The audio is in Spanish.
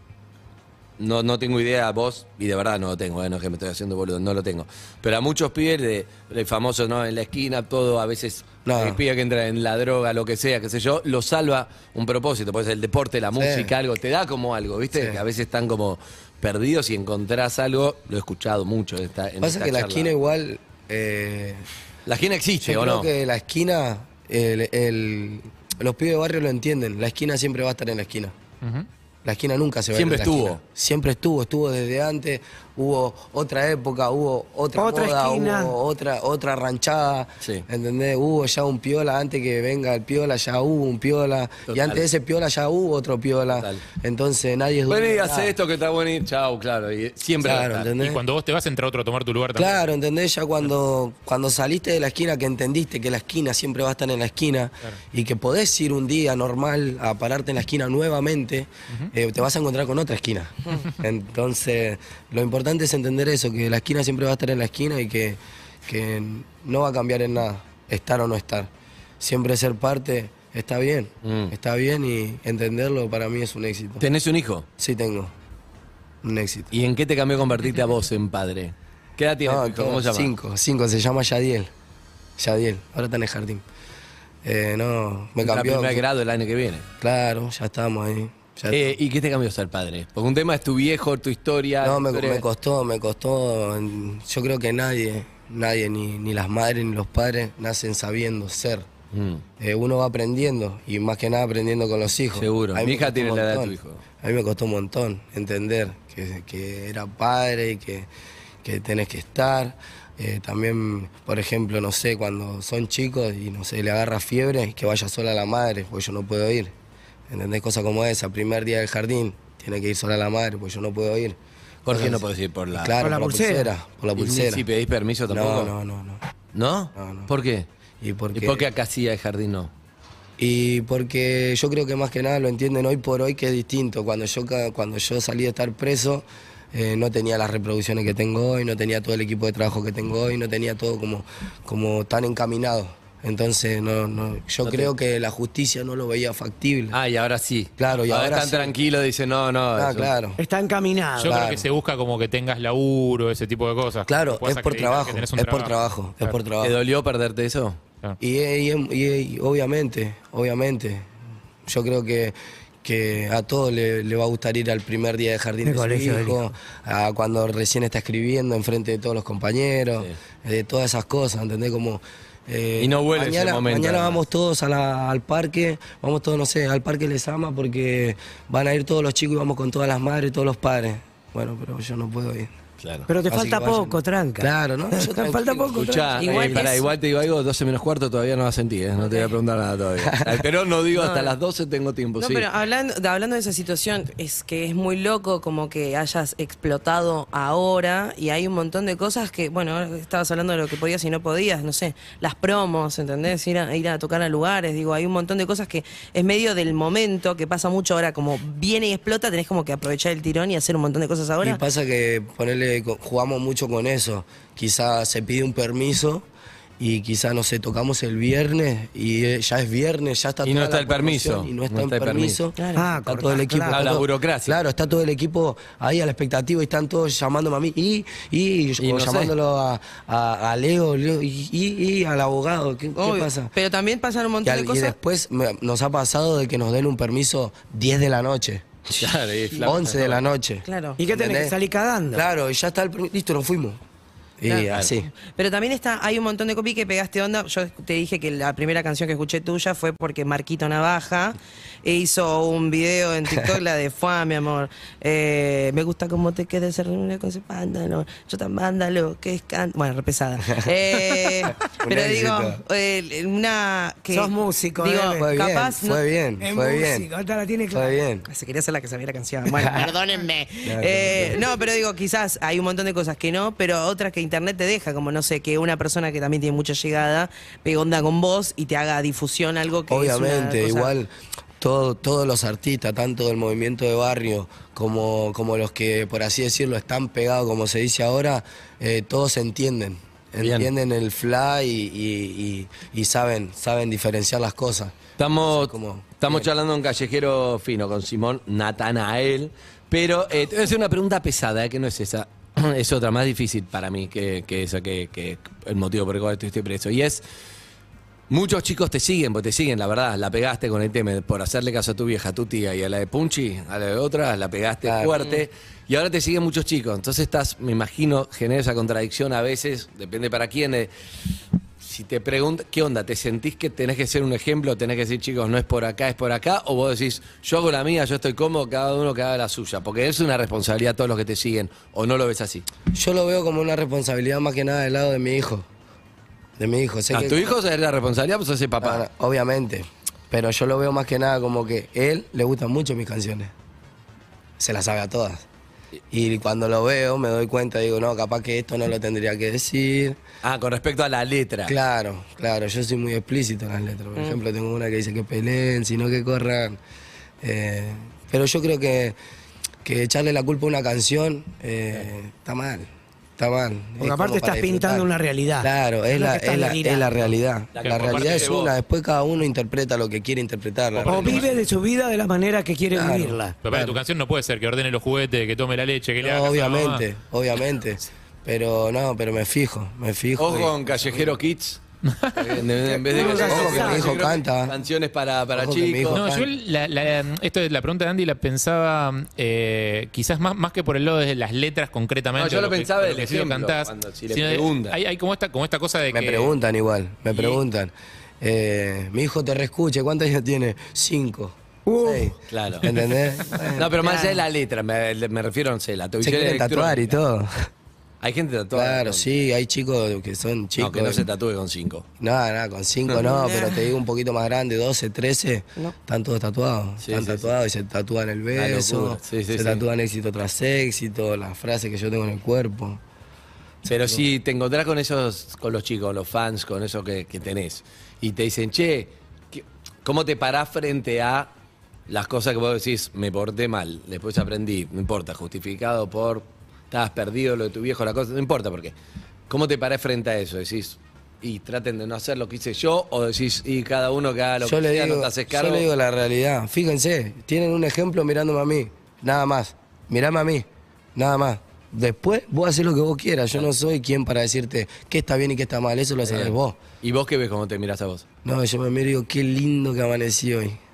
no, no tengo idea, vos, y de verdad no lo tengo, eh, no es que me estoy haciendo boludo, no lo tengo. Pero a muchos pibes, de, el famoso, ¿no? En la esquina, todo, a veces, No. el pibe que entra en la droga, lo que sea, qué sé yo, lo salva un propósito, puede ser el deporte, la música, algo, te da como algo, ¿viste? Sí. Que a veces están como perdidos y encontrás algo, lo he escuchado mucho en esta. en Pasa esta que la charla. esquina igual. eh, La esquina existe, yo ¿o creo no? que la esquina, el- el- los pibes de barrio lo entienden. La esquina siempre va a estar en la esquina. La esquina nunca se va a ir Siempre de la estuvo. esquina. Siempre estuvo, estuvo desde antes. Hubo otra época, hubo otra, Otra moda, esquina. hubo otra, otra ranchada. Sí. ¿Entendés? Hubo ya un piola, antes que venga el piola, ya hubo un piola. Y Total. antes de ese piola ya hubo otro piola. Total. Entonces nadie es dueño Vení, de nada. hace esto que está bueno y chao, claro. Y siempre va a Claro, estar. ¿entendés? Y cuando vos te vas, entra otro a tomar tu lugar también. Claro, ¿entendés? Ya cuando, cuando saliste de la esquina, que entendiste que la esquina siempre va a estar en la esquina y que podés ir un día normal a pararte en la esquina nuevamente, eh, te vas a encontrar con otra esquina. Entonces, lo importante es entender eso, que la esquina siempre va a estar en la esquina y que, que no va a cambiar en nada, estar o no estar. Siempre ser parte está bien, está bien y entenderlo para mí es un éxito. ¿Tenés un hijo? Sí tengo un éxito. ¿Y en qué te cambió convertirte a vos en padre? ¿Qué edad tienes? No, Víctor? ¿Cómo no, se llama? Cinco, cinco, se llama Yadiel. Yadiel, ahora está en el jardín. Eh, no, me La cambió. primer grado el año que viene. Claro, ya estamos ahí. Ya Eh, ¿Y qué te cambió ser padre? Porque un tema es tu viejo, tu historia. No, tu me, historia- me costó, me costó. Yo creo que nadie, nadie, ni, ni las madres ni los padres, nacen sabiendo ser. Mm. Eh, uno va aprendiendo y más que nada aprendiendo con los hijos. Seguro. A mí Mi me hija costó tiene un la edad de tu montón. hijo. A mí me costó un montón entender que, que era padre y que, que tenés que estar. Eh, también, por ejemplo, no sé, cuando son chicos y no sé, le agarra fiebre, que vaya sola la madre, porque yo no puedo ir. ¿Entendés? Cosas como esa, primer día del jardín, tiene que ir sola la madre, porque yo no puedo ir. ¿Por qué Cosas no así. podés ir por la.? Claro, Por la pulsera. Por la Y ni pulsera. Si pedís permiso tampoco. No, no, no, no. ¿No? No, no. ¿Por qué? Y porque, ¿Y por qué acá sí hay jardín no? y porque yo creo que más que nada lo entienden hoy por hoy que es distinto. Cuando yo, ca- cuando yo salí de estar preso, eh, no tenía las reproducciones que tengo hoy, no tenía todo el equipo de trabajo que tengo hoy, no tenía todo como, como tan encaminado. Entonces, no, no, yo creo que la justicia no lo veía factible. Ah, y ahora sí. Claro, y ahora están sí. tranquilos, dicen, no, no. Ah, eso- claro. Está encaminado. Yo creo que se busca como que tengas laburo, ese tipo de cosas. Claro, que puedas es por acreditar que trabajo, es tenés un por trabajo, es por ¿Te trabajo. dolió perderte eso? Y, eh, y, em- y, eh, y obviamente, obviamente, yo creo que, que a todos le, le va a gustar ir al primer día de jardín De de su colegio del hijo. a cuando recién está escribiendo enfrente de todos los compañeros, eh, de todas esas cosas, ¿entendés? Como, eh, Y no vuelve ese mañana, momento, Mañana además. vamos todos a la- al parque, vamos todos, no sé, al parque les ama porque van a ir todos los chicos y vamos con todas las madres y todos los padres. Bueno, pero yo no puedo ir. Claro. Pero te Así falta que vayan. poco, tranca. Claro, ¿no? Yo Te falta tranquilo. poco. tranca. Escuchá, Igual igual, pará, es- igual te digo algo, 12 menos cuarto todavía no vas a sentir, ¿eh? no te voy a preguntar nada todavía. Pero no digo, hasta las 12 tengo tiempo, No, sí. pero hablando, de- hablando de esa situación, es que es muy loco como que hayas explotado ahora y hay un montón de cosas que, bueno, ahora estabas hablando de lo que podías y no podías, no sé, las promos, ¿entendés? Ir a, ir a tocar a lugares, digo, hay un montón de cosas que es medio del momento, que pasa mucho ahora, como viene y explota, tenés como que aprovechar el tirón y hacer un montón de cosas ahora. Y pasa que ponerle, jugamos mucho con eso. Quizás se pide un permiso y quizás, no sé, tocamos el viernes y eh, ya es viernes, ya está Y toda no está la el permiso. promoción Y no está, el permiso. Claro. Ah, Está cortás, todo el equipo. claro. Ah, está la todo- burocracia. Claro, está todo el equipo ahí a la expectativa y están todos llamándome a mí y, y, Y o no sé. llamándolo a, a- a Leo, Leo, y, y- y al abogado. ¿Qué, qué Obvio, pasa? Pero también pasan un Y, montón al- de y cosas. después me- nos ha pasado de que nos den un permiso 10 de la noche, Claro, y flaco. 11 de la noche. Claro. ¿Y qué tenés que ¿Entendés? salir cagando? Claro, y ya está el prim- listo, nos fuimos. Y Claro. Eh, así. Pero también está, hay un montón de copi que pegaste onda. Yo te dije que la primera canción que escuché tuya fue porque Marquito Navaja e hizo un video en TikTok, la de Fua, mi amor. Eh, me gusta cómo te quedes reunido con ese pándalo. Yo tan vándalo, que es can... Bueno, repesada. Eh, pero Una digo, visita. eh, una que. Sos músico, digo, bebé. Fue bien, capaz no- fue bien, Es fue músico, bien. esta la tiene clara. Fue bien. Se quería hacer la que sabía la canción. Bueno, perdónenme. Eh, no, pero digo, quizás hay un montón de cosas que no, pero otras que internet te deja, como no sé, que una persona que también tiene mucha llegada pegue onda con vos y te haga difusión algo que es una Obviamente, cosa- igual todo- todos los artistas, tanto del movimiento de barrio como, como los que, por así decirlo, están pegados, como se dice ahora, eh, todos entienden. Bien. Entienden el fly y, y- y- y saben, saben diferenciar las cosas. Estamos, como- estamos charlando en Callejero Fino con Simón Natanael. Pero eh, te voy a hacer una pregunta pesada, eh, que no es esa. Es otra más difícil para mí que, que esa, que, que el motivo por el cual estoy preso. Y es. Muchos chicos te siguen, porque te siguen, la verdad, la pegaste con el tema, por hacerle caso a tu vieja, a tu tía y a la de Punchi, a la de otra, la pegaste Claro. fuerte. Y ahora te siguen muchos chicos, entonces estás, me imagino, genera esa contradicción a veces, depende para quién. eh, si te preguntan, ¿qué onda? ¿Te sentís que tenés que ser un ejemplo? ¿Tenés que decir, chicos, no es por acá, es por acá? ¿O vos decís, yo hago la mía, yo estoy cómodo, cada uno que haga la suya? Porque es una responsabilidad a todos los que te siguen, ¿o no lo ves así? Yo lo veo como una responsabilidad más que nada del lado de mi hijo. De mi hijo. Sé a que- Ah, tu hijo es la responsabilidad, pues ese papá. Ah, obviamente. Pero yo lo veo más que nada como que él le gustan mucho mis canciones. Se las sabe a todas. Y cuando lo veo me doy cuenta, digo, no, capaz que esto no lo tendría que decir. Ah, con respecto a la letra. Claro, claro, yo soy muy explícito en las letras. Por ejemplo, tengo una que dice que peleen, sino que corran. Eh, pero yo creo que, que echarle la culpa a una canción eh, está mal. Está mal. Porque Es aparte como para estás pintando una realidad. Claro, Es es, lo la, que estás es la- es la delirando. realidad. La La, que por realidad parte es de vos. una, después cada uno interpreta lo que quiere interpretar. la O realidad. vive de su vida de la manera que quiere Claro. vivirla. Pero para tu canción no puede ser que ordene los juguetes, que tome la leche, que le No, haga caso a la mamá. obviamente, obviamente. Pero no, pero me fijo, me fijo. Ojo con Callejero Kids, Eh, En en vez de Ojo, canciones- que mi hijo yo creo que canta. Canciones para, para Ojo, que mi chicos. hijo- No, yo la, la- esto es la pregunta de Andy la pensaba eh, quizás más, más que por el lado de las letras concretamente. No, yo o lo que- pensaba o del que sí lo ejemplo, cantás, cuando si le sino de- preguntan. Hay, hay como, esta, como esta cosa de Me que... preguntan igual, me Y- preguntan. Eh, mi hijo te reescuche, ¿cuántos años tiene? Cinco. Seis. Claro. ¿Entendés? No, pero más allá de la letra, me, me refiero, no sé, la Se televisión quieren tatuar y electrónica. todo. Hay gente tatuada. Claro, con- sí, hay chicos que son No, chicos. que no se tatúe con cinco. Nada, nada, con 5 no, pero te digo un poquito más grande, 12, 13, están todos tatuados. Sí, están sí, tatuados y se tatúan el Una beso, locura. Sí, sí, se sí. tatúan éxito tras éxito, las frases que yo tengo en el cuerpo. Pero si te encontrás con esos, con los chicos, los fans, con esos que, que tenés, y te dicen, che, ¿qué- ¿cómo te parás frente a las cosas que vos decís, me porté mal, después aprendí, no importa, justificado por, estabas perdido, lo de tu viejo, la cosa, no importa por qué. ¿Cómo te parás frente a eso? Decís, y traten de no hacer lo que hice yo, o decís, y cada uno que haga lo Yo que le, sea, no digo, te haces yo cargo. le digo la realidad, fíjense, tienen un ejemplo mirándome a mí, nada más, mirame a mí, nada más. Después vos haces lo que vos quieras, yo no soy quien para decirte qué está bien y qué está mal, eso lo sabés vos. ¿Y vos qué ves cuando te mirás a vos? No, yo me miro y digo, qué lindo que amanecí hoy.